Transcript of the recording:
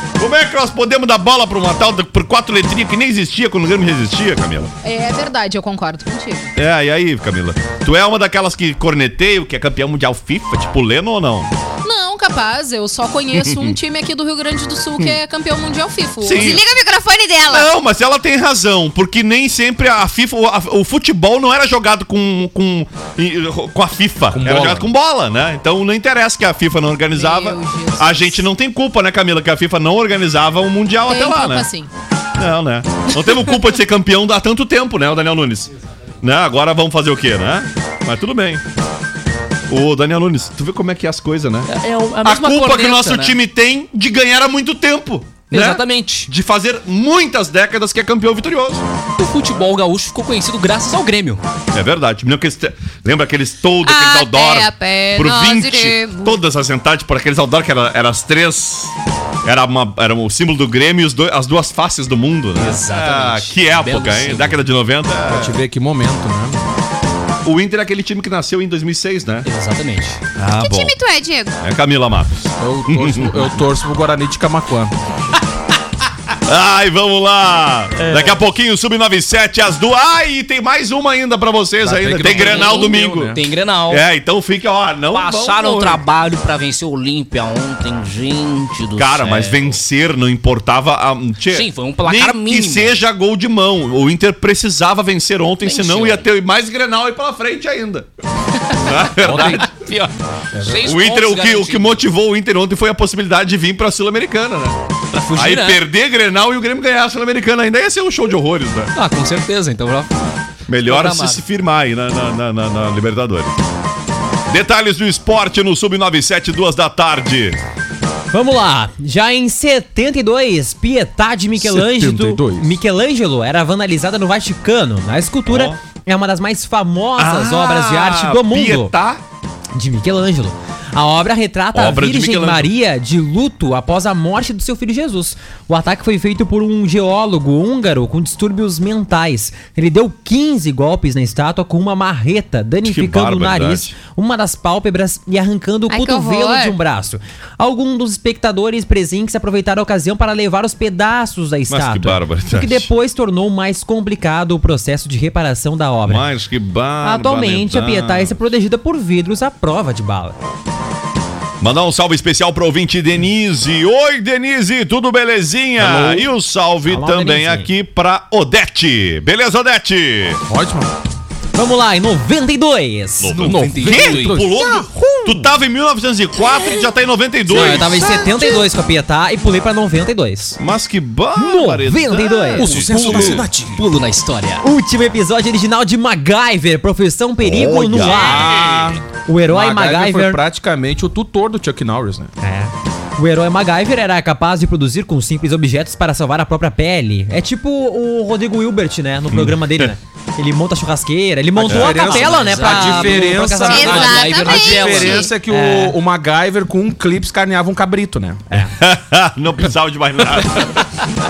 Como é que nós podemos dar bola pra uma tal da- por quatro letrinhas que nem existia quando o Grêmio existia, Camila? É verdade, eu concordo contigo. É, e aí, Camila? Tu é uma daquelas que corneteio, que é campeão mundial FIFA, tipo Leno ou não? Ah. Não, capaz, eu só conheço um time aqui do Rio Grande do Sul que é campeão mundial FIFA. Sim. Desliga o microfone dela. Não, mas ela tem razão, porque nem sempre a FIFA, o, a- o futebol não era jogado com, com, com a FIFA, era bola. jogado com bola, né? Então não interessa que a FIFA não organizava. Meu Jesus. A gente não tem culpa, né, Camila, que a FIFA não organizava o Mundial Tem um assim. até lá, culpa, né? sim. Não, né? Não temos culpa de ser campeão há tanto tempo, né, o Daniel Nunes? Né? Agora vamos fazer o quê, né? Mas tudo bem. Ô, Daniel Nunes, tu vê como é que é as coisas, né? É o- a, A, mesma culpa que corneta, o nosso né? time tem de ganhar há muito tempo. né? Exatamente. De fazer muitas décadas que é campeão vitorioso. O futebol gaúcho ficou conhecido graças ao Grêmio. É verdade. Lembra aqueles, lembra aqueles todo, aqueles Até outdoor a pé pro nós 20. iremos. Todas as entidades por aqueles outdoor que era, era as três. Era, uma, era o símbolo do Grêmio e os dois- as duas faces do mundo, né? Exatamente. Ah, que época, Belo hein? símbolo. Década de 90. Pra te ver que momento, né? O Inter é aquele time que nasceu em 2006, né? Exatamente. Ah, que time tu é, Diego? É Camila Matos. Eu torço, eu torço pro Guarani de Camacuã. Ai, vamos lá. Daqui a pouquinho, o Sub97, às duas. Ai, e tem mais uma ainda pra vocês Tá, ainda. tem Tem, Grenal Grenal domingo, domingo. né? Tem Grenal. É, então fica, ó, não Passaram vão- o trabalho pra vencer o Olímpia ontem, gente do Cara, céu. mas vencer não importava a. Tchê, Sim, foi um placar nem mínimo. Que seja gol de mão. O Inter precisava vencer ontem, Venceu. senão ia ter mais Grenal aí pela frente ainda. Ontem, pior, seis O Inter, pontos o que, o que garantidos. motivou o Inter ontem foi a possibilidade de vir pra Sul-Americana, né? fugir, Aí né? perder Grenal e o Grêmio ganhar a Sul-Americana ainda ia ser um show de horrores, né? Ah, com certeza. Então já Melhor se, Programado. se firmar aí na, na, na- na- na Libertadores. Detalhes do esporte no Sub-97, duas da tarde. Vamos lá. Já em 72, Pietà de Michelangelo, 72. Michelangelo era vandalizada no Vaticano. A escultura é uma das mais famosas Ah, obras de arte do mundo. Pietà? de Michelangelo. A obra retrata Obra a de Virgem Michelangelo. Maria de luto após a morte do seu filho Jesus. O ataque foi feito por um geólogo húngaro com distúrbios mentais. Ele deu 15 golpes na estátua com uma marreta, danificando o nariz, barbaridade. uma das pálpebras e arrancando o Ai, que cotovelo horror. de um braço. Alguns dos espectadores presentes aproveitaram a ocasião para levar os pedaços da estátua. que barbaridade. O que depois tornou mais complicado o processo de reparação da obra. Mas que barba. então. Atualmente, a Pietà é protegida por vidros à prova de bala. Mandar um salve especial pro ouvinte Denise. Oi, Denise, tudo belezinha? E o salve Alô, também Denise. aqui pra Odete. Beleza, Odete? Ótimo. Vamos lá, em 92. Quê? Pulou? Tu tava em 1904 e já tá em 92. Não, eu tava em 72 com a Pietá e pulei pra 92. Mas que barbaridade. 92. né? O sucesso da cidade. Pulo na história. Último episódio original de MacGyver, Profissão Perigo no Ah. ar. O herói MacGyver foi MacGyver... praticamente o tutor do Chuck Norris, né? É. O herói MacGyver era capaz de produzir com simples objetos para salvar a própria pele. É tipo o Rodrigo Hilbert, né? No programa dele, né? Ele monta a churrasqueira, ele montou a, diferença- capela, né? a Pra, pro- pro diferença- casamento. Exato. A Exatamente. diferença é que É. O, o MacGyver com um clipe escarneava um cabrito, né? Não precisava de mais nada.